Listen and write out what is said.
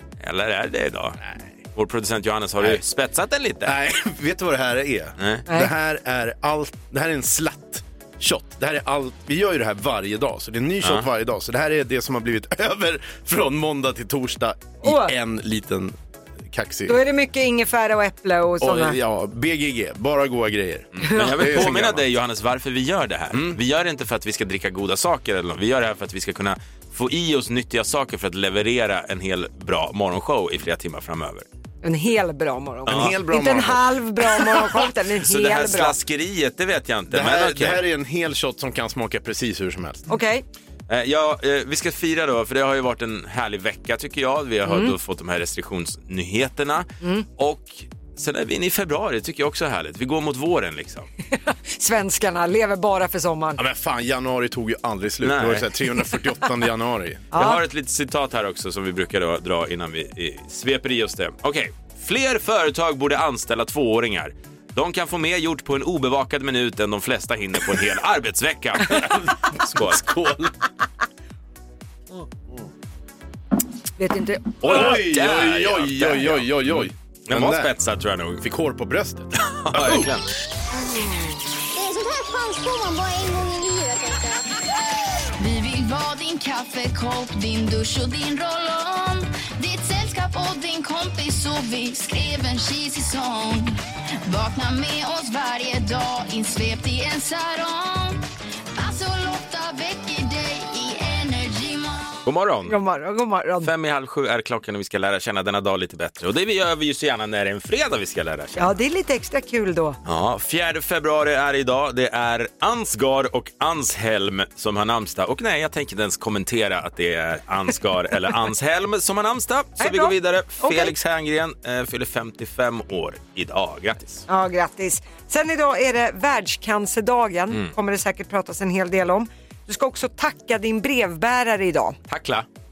Eller är det idag? Vår producent Johannes, har du Nej. spetsat den lite? Nej, vet du vad det här är? Nej. Det här är allt, det här är en slatt shot. Det här är allt, vi gör ju det här varje dag, så det är en ny shot varje dag. Så det här är det som har blivit över från måndag till torsdag i Åh. en liten kaxig. Då är det mycket ingefära och äpple och sådana. Och, ja, BGG, bara goa grejer. Mm. Men jag Det är Mm. vill så påminna gammalt. dig Johannes varför vi gör det här. Vi gör det inte för att vi ska dricka goda saker eller något. Vi gör det här för att vi ska kunna få i oss nyttiga saker för att leverera en hel bra morgonshow i flera timmar framöver. En hel bra morgon. En hel bra Inte en morgon. halv bra morgon, utan en Så det här hel bra. slaskeriet, det vet jag inte. Det men här, okej. det här är en hel shot som kan smaka precis hur som helst. Okej, Eh, Ja, eh, vi ska fira då, för det har ju varit en härlig vecka tycker jag. Vi har då fått de här restriktionsnyheterna. Och sen är vi inne i februari, tycker jag också är härligt. Vi går mot våren liksom. svenskarna lever bara för sommaren. Ja, men fan, januari tog ju aldrig slut. Nej. Det var ju så här 348 januari. Jag har ett litet citat här också som vi brukar då dra innan vi eh, sveper i oss det. Okej. Fler företag borde anställa tvååringar. De kan få mer gjort på en obevakad minut än de flesta hinner på en hel arbetsvecka. Skål. Skål! Vet inte. Oj, oj, Där, oj, ja, oj, där, oj, ja. oj, oj, oj. Den var där spetsad tror jag nog. Fick hår på bröstet. Ja, verkligen. Det är sånt här chans får man bara en gång i livet. tänkte jag. Vi vill vara din kaffekopp, din dusch och din roll-on Ditt sällskap och din kompis så vi skrev en cheesy sång Vakna med oss varje dag, insvept i en sarong Alltså Lotta väcker dig i Energy Morgon God morgon. God morgon, god morgon. Fem i halv sju är klockan och vi ska lära känna denna dag lite bättre. Och det gör vi ju så gärna när det är en fredag vi ska lära känna. Ja, det är lite extra kul då. Ja, 4 februari är idag. Det är Ansgar och Anshelm som har namnsdag. Och nej, jag tänker inte ens kommentera att det är Ansgar eller Anshelm som har namnsdag. Så Nej, vi bra. går vidare. Okej. Felix Herngren eh, fyller 55 år idag. Grattis! Ja, grattis. Sen idag är det världscancerdagen. Mm. kommer det säkert pratas en hel del om. Du ska också tacka din brevbärare idag. Tackla.